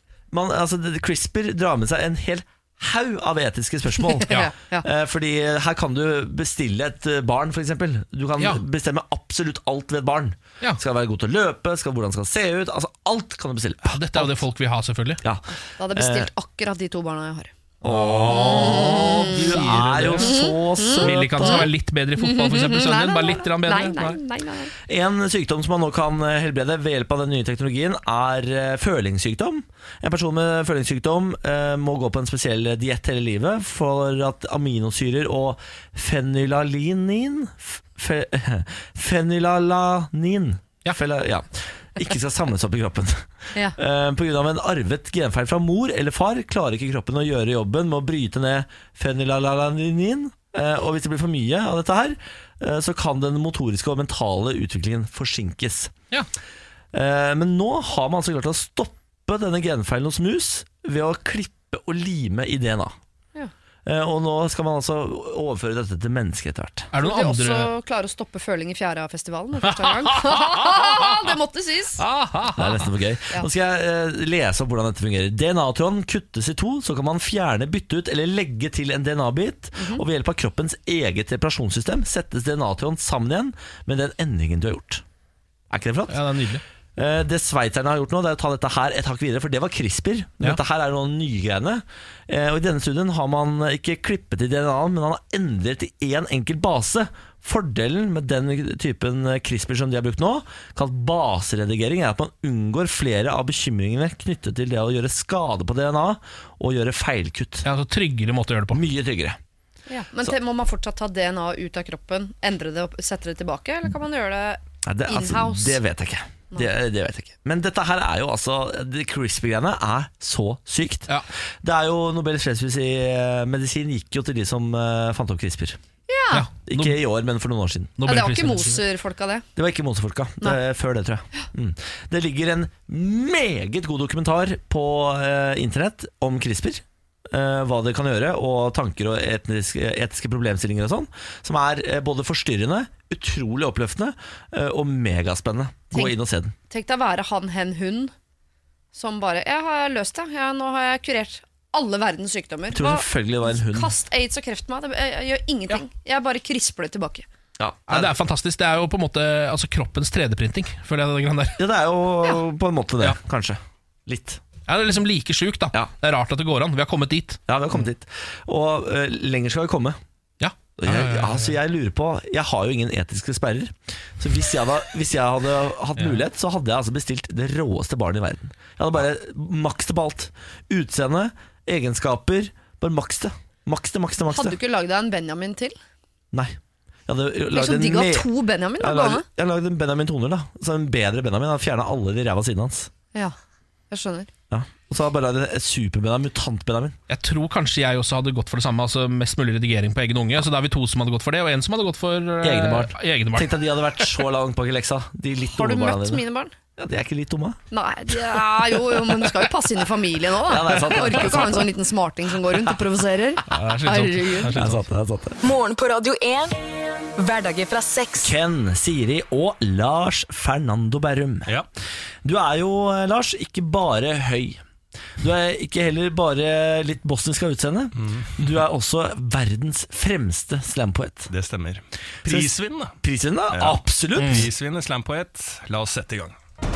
man, altså, det- CRISPR drar med seg en hel haug av etiske spørsmål. Ja, ja. Eh, Fordi her kan du bestille et eh, barn, f.eks. Du kan Ja. bestemme absolutt alt ved et barn. Ja. Skal være god til å løpe, skal, hvordan skal se ut. Altså, alt kan du bestille. Ja, Dette er jo det folk vil ha, selvfølgelig. Ja. Da hadde jeg bestilt Eh. akkurat de to barna jeg har. Du er jo så søt. Millikan skal være litt bedre i fotball, f.eks. Sønnen din. nei, Bare litt grann bedre. Nei, nei, nei, nei. En sykdom som man nå kan eh, helbrede ved hjelp av den nye teknologien, er eh, følingssykdom. En person med følingssykdom eh, må gå på en spesiell diett hele livet for at aminosyrer og fenylalanin f- fe, Fenylalanin Ja. Fela- ja, ikke skal samles opp i kroppen. Ja. Eh, På grunn av en arvet genfeil fra mor eller far klarer ikke kroppen å gjøre jobben med å bryte ned fenylalanin. eh, Og hvis det blir for mye av dette her, eh, så kan den motoriske og mentale utviklingen forsinkes. Ja. Eh, Men nå har man altså klart å stoppe denne genfeilen hos mus ved å klippe og lime i DNA. Ja. Eh, Og nå skal man altså overføre dette til mennesker etter hvert. Tror Er det de noen også andre klarer å stoppe føling i Fjæra-festivalen for første gang. det måtte sies! Det er nesten for gøy. Nå skal jeg eh, lese opp hvordan dette fungerer. DNA-tråden kuttes i to, så kan man fjerne, bytte ut eller legge til en DNA-bit. Og ved hjelp av kroppens eget reparasjonssystem settes DNA-tråden sammen igjen med den endringen du har gjort. Er ikke det flott? Ja, det er nydelig. Eh, Det sveitserne har gjort nå, det er å ta dette her et hakk videre, for det var CRISPR. Men Ja. Dette her er noen nye greiene. Eh, Og I denne studien har man ikke klippet i DNA-en, men han har endret i én en enkelt base. Fordelen med den typen CRISPR som de har brukt nå, kalt baseredigering, er at man unngår flere av bekymringene knyttet til det å gjøre skade på DNA og gjøre feilkutt. Ja, altså Tryggere måte å gjøre det på. Mye tryggere. Ja. Men te- må man fortsatt ta DNA ut av kroppen, endre det og sette det tilbake, eller kan man gjøre Nei, det det, altså, in-house? det vet jeg ikke. Det, det vet jeg ikke. Men dette her er jo altså det CRISPR-greiene er så sykt. Ja. Det er jo Nobels fredspris i eh, medisin gikk jo til de som eh, fant opp CRISPR. Ja. Ikke i år, men for noen år siden. ja, det var ikke Nobelprisen. Moser-folka, det. Det var ikke Mosefolka. Det, Nei. før det, tror jeg. Mm. Det ligger en meget god dokumentar på eh, internett om CRISPR. eh, hva det kan gjøre, og tanker og etniske, etiske problemstillinger og sånn. Som er eh, både forstyrrende, utrolig oppløftende eh, og megaspennende. Gå Tenk- inn og se den. Tenk deg å være han, hen, hun som bare Jeg har løst det. Jeg, nå har jeg kurert alle verdens sykdommer. Jeg tror selvfølgelig det var en hund. Kast aids og kreft meg. Det- Jeg, jeg gjør ingenting. Jeg bare krisper det tilbake. Ja, Ja, det er fantastisk. Det er jo på en måte altså, kroppens 3D-printing. Føler jeg det grann der. ja, det er jo på en måte det, kanskje. Litt. Ja, det er liksom like sjukt, da. Ja. Det er rart at det går an. Vi har kommet dit. Ja, vi har kommet dit. Og eh, lenger skal vi komme. Mm. Ja. Og Jeg, altså jeg lurer på Jeg har jo ingen etiske sperrer. Så hvis jeg, da, hvis jeg hadde hatt mulighet, så hadde jeg altså bestilt det råeste barnet i verden. Jeg hadde bare maks det på alt. Utseende, egenskaper. Bare maks det. Maks det, maks det, maks Hadde du det. ikke lagd deg en Benjamin til? Nei. Jeg hadde Det er sånn lagd så en digg å ha me- to Benjamin. jeg da, hadde gående. lagd- jeg hadde lagd en Benjamin Toner, da. Så en bedre Benjamin. Han fjerna alle de ræva sidene hans. Ja, jeg skjønner. Ja. Og så har jeg bare lagd en super-Benjamin, mutant-Benjamin. Jeg tror kanskje jeg også hadde gått for det samme. Altså Mest mulig redigering på egen unge. Så da er vi to som hadde gått for det, og en som hadde gått for eh, Egne barn. egne barn. Tenk deg de hadde vært så langt bak i leksa. De litt Har du dumme barna møtt dine. mine barn? Ja, de er ikke litt dumme? Nei, ja, jo, jo, men du skal jo passe inn i familien òg, da. Ja, det er sant, det er Orker jo sant. ikke å ha en sånn liten smarting som går rundt og provoserer. Ja, det er slitsomt. Herregud. Det er Det er slitsomt. sant, det er sant. det. Morgen på Radio 1. Hverdager fra seks. Ken, Siri og Lars Fernando Berrum. Ja. Du er jo, eh, Lars, ikke bare høy. Du er ikke heller bare litt bosnisk av utseende. Du er også verdens fremste slampoet. Det stemmer. Prisvinn, da. Prisvinnende? Ja. Absolutt! Prisvinn slampoet. La oss sette i gang.